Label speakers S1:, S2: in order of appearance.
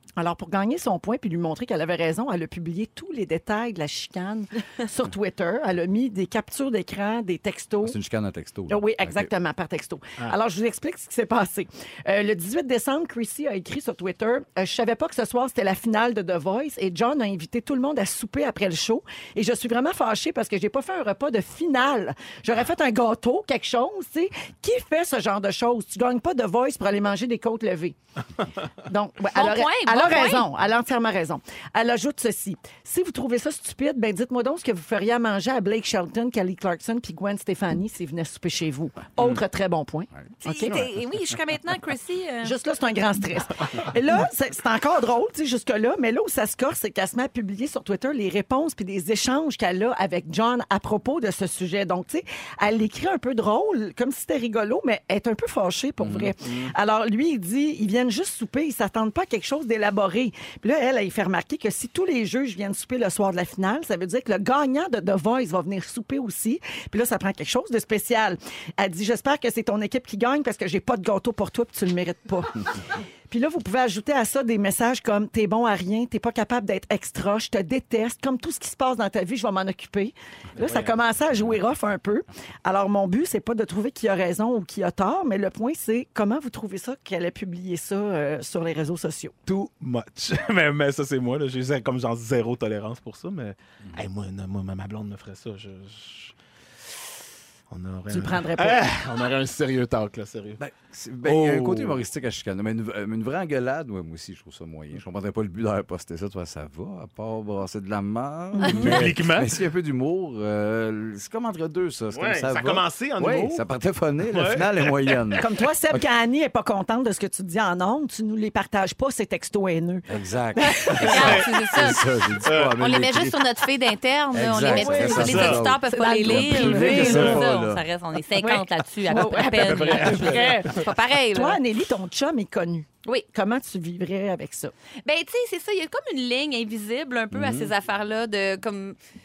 S1: Alors, pour gagner son point puis lui montrer qu'elle avait raison, elle a publié tous les détails de la chicane sur Twitter. Elle a mis des captures d'écran, des textos.
S2: C'est une chicane à texto.
S1: Ah
S2: là.
S1: Oui,
S2: Ok. Ah.
S1: exactement, par texto. Alors, je vous explique ce qui s'est passé. Euh, le 18 décembre, Chrissy a écrit sur Twitter euh, Je savais pas que ce soir, c'était la finale de The Voice et John a invité tout le monde à souper après le show. Et je suis vraiment fâchée parce que j'ai pas fait un repas de finale. J'aurais fait un gâteau, quelque chose, tu sais. Qui fait ce genre de choses Tu gagnes pas The Voice pour aller manger des côtes levées. Donc, ouais,
S3: Bon
S1: elle aurait-
S3: point,
S1: elle Elle a raison. Elle a entièrement raison. Elle ajoute ceci. Si vous trouvez ça stupide, ben dites-moi donc ce que vous feriez à manger à Blake Shelton, Kelly Clarkson puis Gwen Stefani s'ils venaient souper chez vous. Autre très bon point.
S3: Tu sais, t'es- Oui, jusqu'à maintenant, Chrissy. euh,
S1: Juste là, c'est un grand stress. Et là, c'est c'est encore drôle, tu sais, jusque-là, mais là où ça se corse, c'est qu'elle se met à publier sur Twitter les réponses puis les échanges qu'elle a avec John à propos de ce sujet. Donc, tu sais, elle l'écrit un peu drôle, comme si c'était rigolo, mais elle est un peu fâchée pour vrai. Alors, lui, il dit, ils viennent juste souper, ils s'attendent pas à quelque chose d'élaboré. Puis là, elle, elle fait remarquer que si tous les juges viennent souper le soir de la finale, ça veut dire que le gagnant de The Voice va venir souper aussi. Puis là, ça prend quelque chose de spécial. Elle dit, j'espère que c'est ton équipe qui gagne parce que j'ai pas de gâteau pour toi puis tu le mérites pas. Puis là, vous pouvez ajouter à ça des messages comme T'es bon à rien, t'es pas capable d'être extra, je te déteste, comme tout ce qui se passe dans ta vie, je vais m'en occuper. Là, ça commençait à jouer rough un peu. Alors, mon but, c'est pas de trouver qui a raison ou qui a tort, mais le point, c'est comment vous trouvez ça qu'elle ait publié ça euh, sur les réseaux sociaux.
S4: Too much. mais, mais ça, c'est moi. là. J'ai zé- comme genre zéro tolérance pour ça. Mais Hey, moi, non, moi, ma blonde me ferait ça. Je, je- On aurait
S1: Tu le
S4: un-
S1: prendrais pas.
S4: Ah, on aurait un sérieux talk, là, sérieux.
S2: Ben, c'est- ben, il y a un
S4: Oh.
S2: côté humoristique à Chicane, mais une, euh, une vraie engueulade, ouais, moi aussi, je trouve ça moyen. Je comprendrais pas le but d'avoir posté ça. Toi, ça va, à part brasser de la merde. mais
S4: Publiquement.
S2: mais s'il y a un peu d'humour, euh, c'est comme entre deux, ça. C'est
S4: Ouais,
S2: comme ça,
S4: ça a
S2: va.
S4: commencé en
S2: ouais,
S4: humour.
S2: ça partait phoné. La
S4: Ouais.
S2: finale est moyenne.
S1: Comme toi, Seb, quand Annie est pas contente de ce que tu dis en ondes, tu nous les partages pas, ces textos haineux.
S2: exact.
S3: regarde, c'est ça.
S2: C'est ça, j'ai dit pas,
S3: On
S2: mais
S3: les
S2: les
S3: met
S2: clés.
S3: juste sur notre feed interne. là. On
S2: Exact,
S3: les met
S2: ça,
S3: tous
S2: ça,
S3: les
S2: ça.
S3: auditeurs peuvent
S1: C'est
S3: pas
S1: dans
S3: les
S1: le
S3: lire.
S2: privé,
S3: C'est
S2: ça,
S3: ça,
S2: pas,
S3: on,
S2: là.
S3: ça reste, on est 50 là-dessus à,
S1: Ouais,
S3: peu
S1: à
S3: près.
S4: peu près, à peu près.
S3: C'est pas pareil. là.
S1: Toi, Anélie, ton chum est connu.
S3: Oui.
S1: Comment tu vivrais avec ça?
S3: Ben, tu sais, c'est ça. Il y a comme une ligne invisible un peu à ces affaires-là de comme.